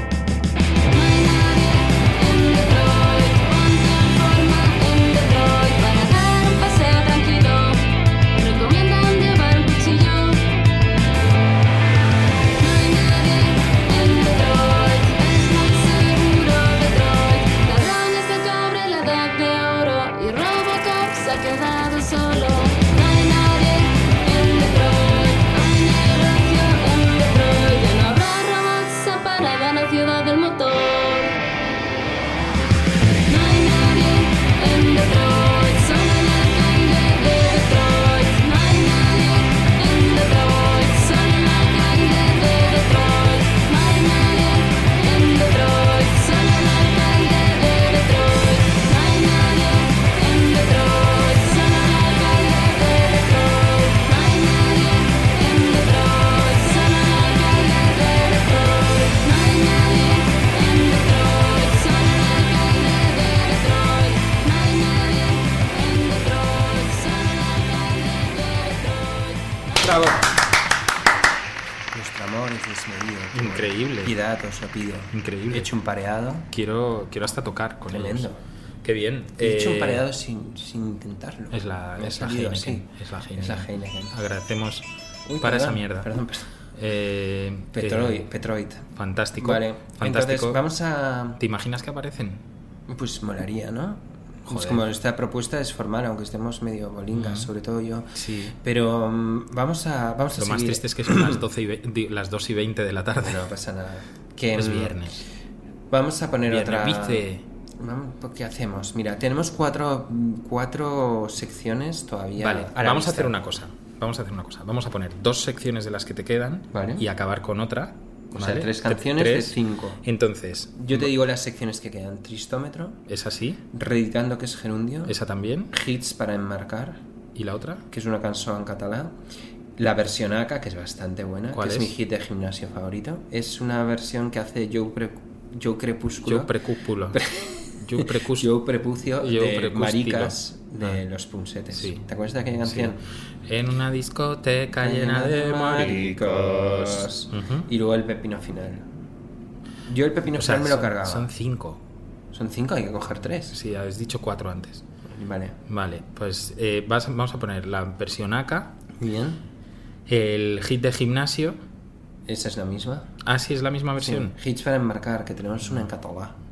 Para dar un paseo tranquilo, recomiendan llevar un cuchillo. No hay nadie en Detroit, es muy seguro Detroit. Ladrones de cobre, la edad de oro y Robocop se ha quedado solo. No hay nadie en Detroit, no hay negocio en Detroit. Ya no habrá robots separados en la ciudad del motor. No hay nadie en Detroit, solo el alcalde de Detroit. No hay nadie en Detroit, solo el alcalde de Detroit. No hay nadie en Detroit, solo el alcalde de Detroit. No hay nadie en Detroit, solo el alcalde de Detroit. No hay nadie en Detroit, solo el alcalde de Detroit. No hay nadie en Detroit, solo el alcalde de Detroit. No hay nadie en Detroit, solo el alcalde de Detroit. Bravo. Nuestro amor es desmedido. Increíble. Piedad, os lo pido. Increíble. He hecho un pareado. Quiero, quiero hasta tocar con Tremendo. ellos. Qué bien. He hecho un Eh, pareado sin, sin intentarlo. Es la, Me ha es la salido Heineken. así. Es la Heineken. Es la Heineken. Agradecemos Uy, para perdón, esa mierda. perdón, perdón. Eh, que- Petroid. Petroid. Fantástico. Vale. Fantástico. Entonces, vamos a. ¿Te imaginas que aparecen? Pues molaría, ¿no? Es Joder. como esta propuesta es formal, aunque estemos medio bolingas, Ujú. sobre todo yo. Sí. Pero mm, vamos a, vamos a Lo más seguir. triste es que son las, 12 y ve- di- las 2 y 20 de la tarde. No pasa nada. Que, es mm, viernes. Vamos a poner Viernes, otra. ¿viste? Vamos, pues, ¿Qué hacemos? Mira, tenemos cuatro, cuatro secciones todavía. Vale, a la vamos vista. a hacer una cosa. Vamos a hacer una cosa. Vamos a poner dos secciones de las que te quedan Vale. y acabar con otra. O sea, ¿vale? tres Te- canciones de cinco. Entonces, Yo te digo las secciones que quedan: Tristómetro, es así, Reditando, que es Gerundio, esa también. Hits para enmarcar, ¿Y la otra? que es una canción en catalán. La versión ACA, que es bastante buena, ¿Cuál que es? es? mi hit de gimnasio favorito. Es una versión que hace Joe, Pre- Joe Crepúsculo. Yo precúpulo. Yo precus- Joe Prepucio Joe de Precústilo. Maricas de Ah. Los Punsetes. Sí. ¿Te acuerdas de aquella canción? Sí. En una discoteca llena de maricos. Ujú. Y luego el pepino final. Yo el pepino O sea, final me lo son- cargaba. Son Son, cinco. cinco, hay que coger tres. Sí, habéis dicho cuatro antes. Vale. Vale, pues eh, vas- vamos a poner la versión AK, Bien. el hit de gimnasio. Esa es la misma. Ah, sí, es la misma versión. Sí. Hits para enmarcar, que tenemos una en catalá.